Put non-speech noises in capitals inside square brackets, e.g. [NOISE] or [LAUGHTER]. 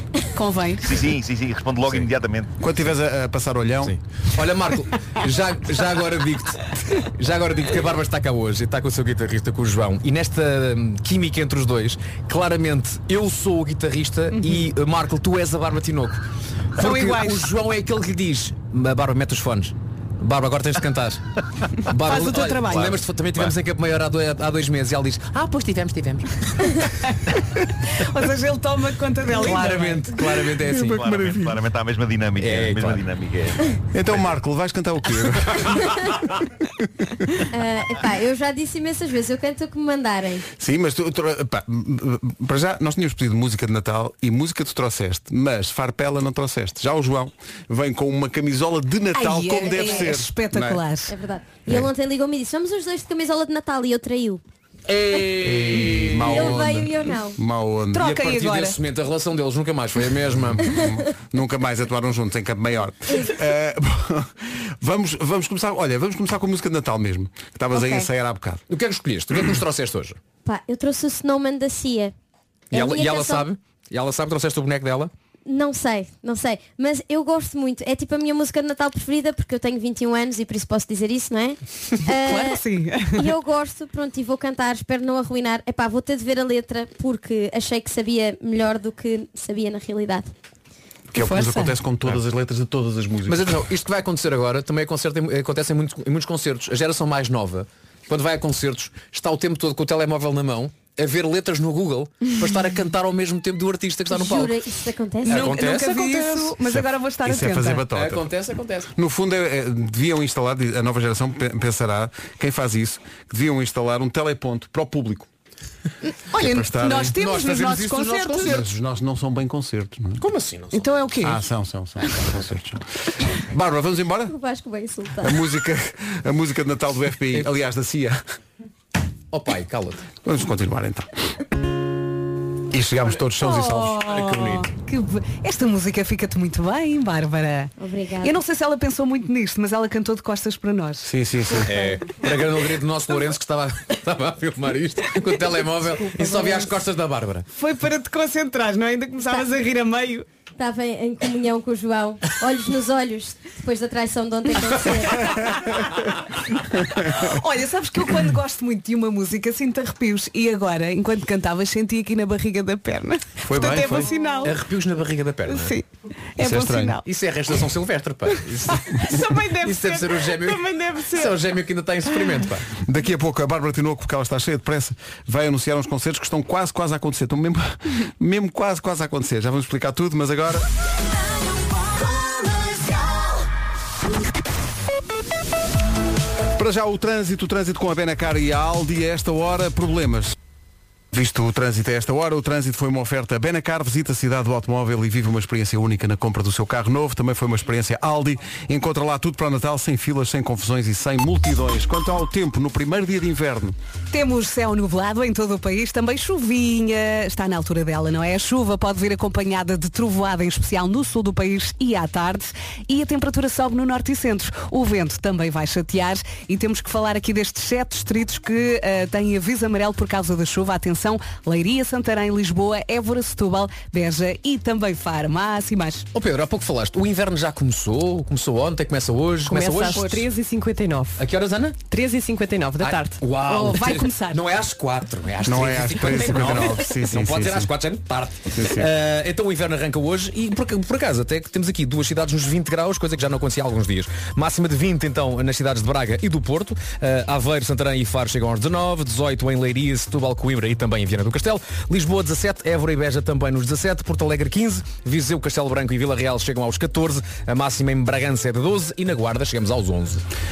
Convém. Sim, sim, sim, sim. Respondo logo imediatamente. Quando estiveres a, a passar olhão, Olha, Marco, já, já agora digo-te Já agora digo que a Bárbara está cá hoje e Está com o seu guitarrista, com o João E nesta hum, química entre os dois Claramente eu sou o guitarrista E uh, Marco, tu és a Bárbara Tinoco Porque Uhum. iguais. o João é aquele que lhe diz "Ma, Bárbara, mete os fones Bárbara, agora tens [LAUGHS] de cantar. Bárbara, Faz o teu olha, trabalho. Lembras-te, também tivemos em Campo Maior há dois, há dois meses e ela diz, ah, pois [LAUGHS] tivemos, tivemos. Ou seja, ele toma conta dela. Claramente, claramente é [LAUGHS] assim. Claramente, claramente há a mesma dinâmica. É, a mesma claro. dinâmica. então Marco, vais cantar o quê? Ah, epá, eu já disse imensas vezes, eu canto o que me mandarem. Sim, mas tu, tu- pá, m- m- para já nós tínhamos pedido música de Natal e música tu trouxeste, mas farpela não trouxeste. Já o João vem com uma camisola de Natal Ai, é- como deve é ser. não é? Espetacular. É verdade. E ele ontem ligou-me e disse, vamos os dois de camisola de Natal e eu traiu. Ei, é? Má Ele onda. veio e eu não. Má onda. E a Troca aí partir agora. desse momento a relação deles nunca mais foi [LAUGHS] a mesma. Nunca mais atuaram juntos em Campo Maior. Eh, [LAUGHS] vamos, vamos começar, olha, vamos começar com a música de Natal mesmo. que Estavas aí a Ok. ensaiar há bocado. O que é que escolheste? O que é que nos trouxeste hoje? Pá, eu trouxe o Snowman da CIA. E É a ela, minha e ela canção- sabe? E ela sabe que trouxeste o boneco dela? Não sei, não sei. Mas eu gosto muito. É tipo a minha música de Natal preferida, porque eu tenho 21 anos e por isso posso dizer isso, não é? Claro Ah, que sim. E eu gosto, pronto, e vou cantar, espero não arruinar. Epá, vou ter de ver a letra porque achei que sabia melhor do que sabia na realidade. Que é o que nos Força. acontece com todas as letras de todas as músicas. Mas atenção, isto que vai acontecer agora também acontece em, acontece em muitos, em muitos concertos. A geração mais nova, quando vai a concertos, está o tempo todo com o telemóvel na mão a ver letras no Google para estar a cantar ao mesmo tempo do artista que está no palco. Jura, isso acontece? Nunca- Acontece, nunca vi acontece. isso, mas Isso é- agora vou estar isso é atenta. fazer batota. Acontece, acontece. No fundo, é- é- deviam instalar, a nova geração pe- pensará, quem faz isso, que deviam instalar um teleponto para o público. Olha, É para estarem- nós temos nos fazemos nossos isso nos concertos. Mas os nossos não são bem concertos. Não é? Como assim? Não Então é o quê? Ah, são, são, são, são concertos. Bárbara, vamos embora? O Vasco vai insultar. A música, a música de Natal do FBI, aliás, da CIA. Oh pai, cala-te. Vamos continuar então. E chegámos todos sãos e salvos. Oh, que be- Esta música fica-te muito bem, Bárbara. Obrigada. Eu não sei se ela pensou muito nisto, mas ela cantou de costas para nós. Sim, sim, sim. É, para grande alegria do nosso Lourenço que estava, [LAUGHS] estava a filmar isto com o telemóvel e só via as costas da Bárbara. Foi para te concentrar, não é? Ainda começavas a rir a meio. Estava em, em comunhão com o João, olhos nos olhos, depois da traição de ontem acontecer. Olha, sabes que eu quando gosto muito de uma música sinto arrepios e agora, enquanto cantavas, senti aqui na barriga da perna. Foi Portanto, bem, é foi. bom sinal. Arrepios na barriga da perna. Sim. É bom sinal. Isso é a restauração silvestre, pá. Isso, Também deve isso deve ser o gêmeo. Também deve ser. Isso é o gêmeo que ainda está em sofrimento, pá. Daqui a pouco a Bárbara Tinoco, porque ela está cheia de pressa, vai anunciar uns concertos que estão quase, quase a acontecer. Estão mesmo, [LAUGHS] mesmo quase, quase a acontecer. Já vamos explicar tudo, mas agora. Para já o trânsito, o trânsito com a Benacar e a Aldi, a esta hora, problemas. Visto o trânsito a esta hora, o trânsito foi uma oferta Benacar, visita a cidade do automóvel e vive uma experiência única na compra do seu carro novo. Também foi uma experiência Aldi. Encontra lá tudo para o Natal, sem filas, sem confusões e sem multidões. Quanto ao tempo, no primeiro dia de inverno, Temos céu nublado em todo o país, também chuvinha, está na altura dela, não é? A chuva pode vir acompanhada de trovoada, em especial no sul do país e à tarde, e a temperatura sobe no norte e centro. O vento também vai chatear e temos que falar aqui destes sete distritos que eh, têm aviso amarelo por causa da chuva. Atenção, Leiria, Santarém, Lisboa, Évora, Setúbal, Beja e também Faro. Mas e mais. Ó Pedro, há pouco falaste, o inverno já começou, começou ontem, começa hoje, começa, Começa às hoje. 13h59. A que horas, Ana? 13h59 da Ai, tarde. Uau! Oh, vai começar. Não é às 4, é às Não é às 3h59. 3h59. Sim, sim, não sim, pode ser sim. às 4, já é de tarde. sim. Ah, então o inverno arranca hoje e por, ac- por acaso até que temos aqui duas cidades nos 20 graus, coisa que já não acontecia há alguns dias. Máxima de 20 então nas cidades de Braga e do Porto. Ah, Aveiro, Santarém e Faro chegam aos 19, 18 em Leiria, Setúbal, Coimbra e também em Viana do Castelo. Lisboa 17, Évora e Beja também nos 17, Porto Alegre 15, Viseu, Castelo Branco e Vila Real chegam aos 14, a máxima em Bragança é de 12 e na Guarda chegamos aos 11.